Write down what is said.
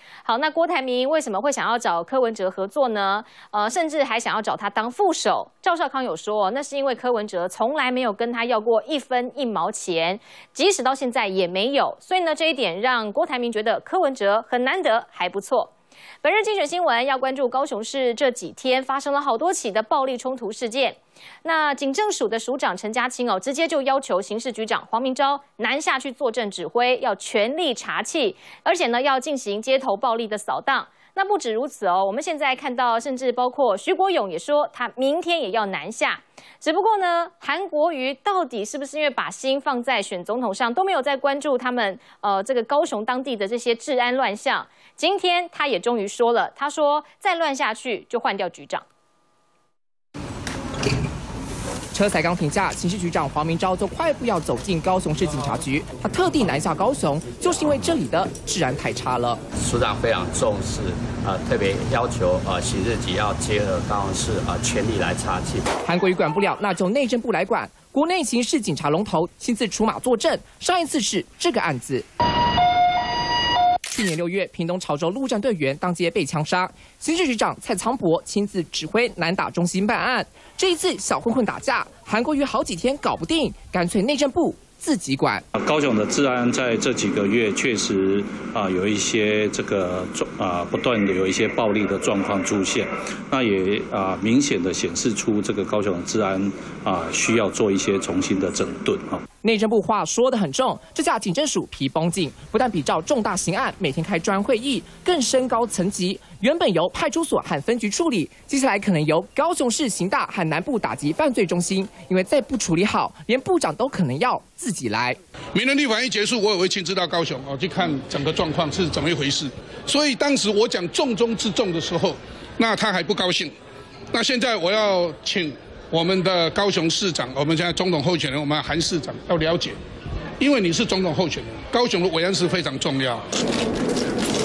好，那郭台铭为什么会想要找柯文哲合作呢？呃，甚至还想要找他当副手。赵少康有说，那是因为柯文哲从来没有跟他要过一分一毛钱，即使到现在也没有。所以呢，这一点让郭台铭觉得柯文哲很难得，还不错。本日精选新闻要关注高雄市这几天发生了好多起的暴力冲突事件。那警政署的署长陈家清哦，直接就要求刑事局长黄明昭南下去坐镇指挥，要全力查缉，而且呢要进行街头暴力的扫荡。那不止如此哦，我们现在看到，甚至包括徐国勇也说，他明天也要南下。只不过呢，韩国瑜到底是不是因为把心放在选总统上，都没有在关注他们呃这个高雄当地的这些治安乱象？今天他也终于说了，他说再乱下去就换掉局长。车才刚停下，刑事局长黄明昭就快步要走进高雄市警察局。他特地南下高雄，就是因为这里的治安太差了。署长非常重视，呃，特别要求呃刑事局要结合高雄市呃全力来查缉。韩国瑜管不了，那就内政部来管。国内刑事警察龙头亲自出马坐镇，上一次是这个案子。去年六月，屏东潮州陆战队员当街被枪杀，刑事局长蔡昌博亲自指挥南打中心办案。这一次小混混打架，韩国瑜好几天搞不定，干脆内政部。自己管。高雄的治安在这几个月确实啊有一些这个啊不断的有一些暴力的状况出现，那也啊明显的显示出这个高雄的治安啊需要做一些重新的整顿啊。内政部话说的很重，这架警政署皮绷紧，不但比照重大刑案每天开专会议，更升高层级。原本由派出所和分局处理，接下来可能由高雄市刑大和南部打击犯罪中心，因为再不处理好，连部长都可能要自己来。明年立法一结束，我也会亲自到高雄哦，去看整个状况是怎么一回事。所以当时我讲重中之重的时候，那他还不高兴。那现在我要请我们的高雄市长，我们现在总统候选人，我们韩市长要了解，因为你是总统候选人，高雄的维安是非常重要。